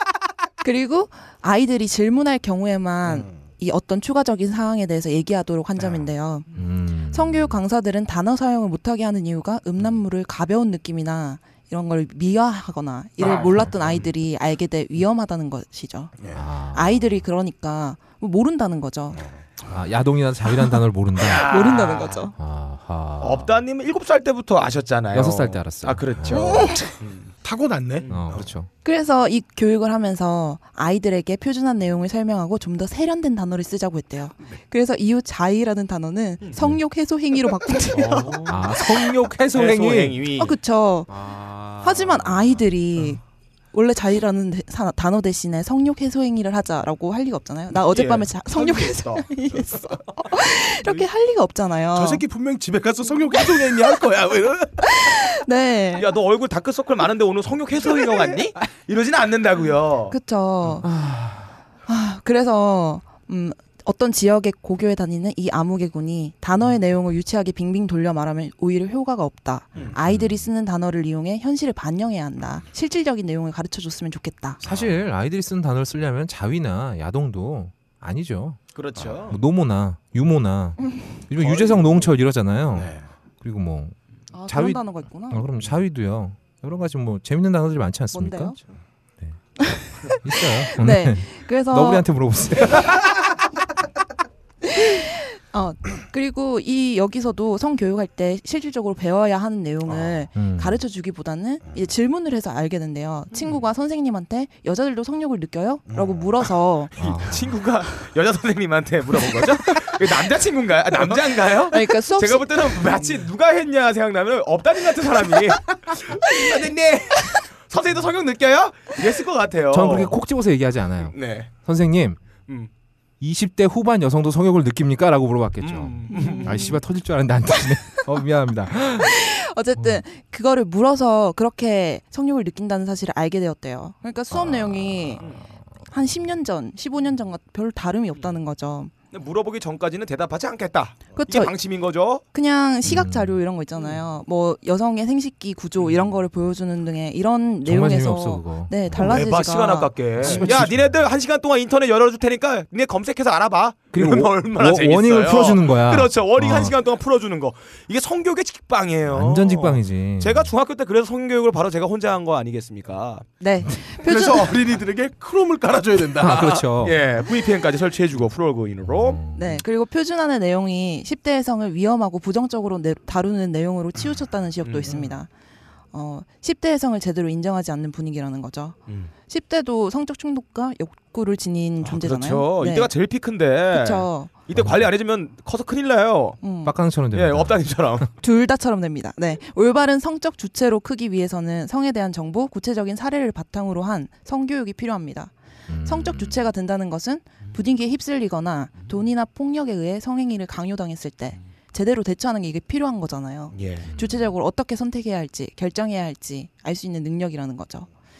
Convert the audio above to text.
그리고 아이들이 질문할 경우에만 음. 음. 이 어떤 추가적인 사항에 대해서 얘기하도록 한 점인데요. 네. 음. 성교육 강사들은 단어 사용을 못하게 하는 이유가 음란물을 가벼운 느낌이나 이런 걸 미화하거나 이를 몰랐던 아이들이 알게 돼 위험하다는 것이죠. 아, 아이들이 그러니까 모른다는 거죠. 아, 야동이나 자위란 단어를 모른다. 모른다는 거죠. 아하. 어, 업다님 은 7살 때부터 아셨잖아요. 여섯 살때 알았어요. 아, 그렇죠. 타고났네. 어, 그렇죠. 그래서 이 교육을 하면서 아이들에게 표준한 내용을 설명하고 좀 더 세련된 단어를 쓰자고 했대요. 그래서 이후 자의라는 단어는 성욕 해소 행위로 바꾼대요. 아, 어, 성욕 해소 행위. 소행위. 음. 아 그쵸. 아. 하지만 아이들이 원래 자의라는 대- 사- 단어 대신에 성욕 해소 행위를 하자라고 할 리가 없잖아요. 나 어젯밤에 자- 성욕 해소 행위 했어. 이렇게 할 리가 없잖아요. 저 새끼 분명 집에 가서 성욕 해소행위 할 거야. 뭐 이런. 네. 야, 너 얼굴 다크서클 많은데 오늘 성욕 해소행위가 왔니? 이러진 어. 않는다고요. 그쵸. 음. 아, 그래서, 음, 어떤 지역의 고교에 다니는 이 암흑의군이 음. 단어의 내용을 유치하게 빙빙 돌려 말하면 오히려 효과가 없다. 음. 아이들이 쓰는 단어를 이용해 현실을 반영해야 한다. 실질적인 내용을 가르쳐 줬으면 좋겠다. 사실 아이들이 쓰는 단어를 쓰려면 자위나 야동도 아니죠. 그렇죠. 뭐 노모나 유모나 요즘 거의- 유재석 노홍철 이러잖아요. 네. 그리고 뭐 아, 자위- 그런 단어가 있구나. 아, 그럼 자위도요. 여러 가지 뭐 재밌는 단어들이 많지 않습니까? 뭔데요? 네. 있어요. 네. 그래서 너구리한테 물어보세요. 어, 그리고 이 여기서도 성교육할 때 실질적으로 배워야 하는 내용을 음. 가르쳐 주기보다는 이제 질문을 해서 알게 된대요. 친구가 선생님한테 여자들도 성욕을 느껴요? 라고 음. 물어서 아. 친구가 여자 선생님한테 물어본 거죠? 남자 친구인가요? 아, 남자인가요? 아니, 그러니까 수업 제가 볼 때는 마치 누가 했냐 생각나면 업다님 같은 사람이 선생님 선생님도 성욕 느껴요? 이랬을 것 같아요. 저는 그렇게 콕 집어서 얘기하지 않아요. 네. 선생님, 음. 20대 후반 여성도 성욕을 느낍니까? 라고 물어봤겠죠. 음. 아, 씨발 터질 줄 알았는데 안 터지네. 어, 미안합니다. 어쨌든 음. 그거를 물어서 그렇게 성욕을 느낀다는 사실을 알게 되었대요. 그러니까 아. 수업 내용이 한 10년 전, 15년 전과 별 다름이 없다는 거죠. 근데 물어보기 전까지는 대답하지 않겠다. 이게 그렇죠. 방침인 거죠? 그냥 시각 음. 자료 이런 거 있잖아요. 뭐 여성의 생식기 구조 이런 거를 보여주는 등의 이런 정말 재미없어 내용에서 그거. 네, 대박 시간 달라지지가 아깝게. 씨발, 야 진짜. 니네들 한 시간 동안 인터넷 열어줄 테니까 니네 검색해서 알아봐. 그리고 이러면 워- 얼마나 워- 재밌어요. 워닝을 풀어주는 거야. 그렇죠. 워닝 어. 한 시간 동안 풀어주는 거. 이게 성교육의 직방이에요. 완전 직방이지. 제가 중학교 때 그래서 성교육을 바로 제가 혼자 한 거 아니겠습니까? 네. 그래서 표준 어린이들에게 크롬을 깔아줘야 된다. 아, 그렇죠. 예, VPN까지 설치해주고 프로그인으로. 음. 네. 그리고 표준안의 내용이 10대의 성을 위험하고 부정적으로 내- 다루는 내용으로 치우쳤다는 지역도 음. 있습니다. 어, 10대의 성을 제대로 인정하지 않는 분위기라는 거죠. 음. 10대도 성적 충동과 욕구를 지닌 존재잖아요. 네. 그렇죠. 이때가 제일 피크인데. 그렇죠. 이때 관리 안 해주면 커서 큰일 나요. 음. 빡가능처럼 됩니다. 예, 업다님처럼. 둘 다처럼 됩니다. 네. 올바른 성적 주체로 크기 위해서는 성에 대한 정보, 구체적인 사례를 바탕으로 한 성교육이 필요합니다. 음. 성적 주체가 된다는 것은 부딩기에 휩쓸리거나 돈이나 폭력에 의해 성행위를 강요당했을 때 제대로 대처하는 게 이게 필요한 거잖아요. 예. 주체적으로 어떻게 선택해야 할지 결정해야 할지 알 수 있는 능력이라는 거죠.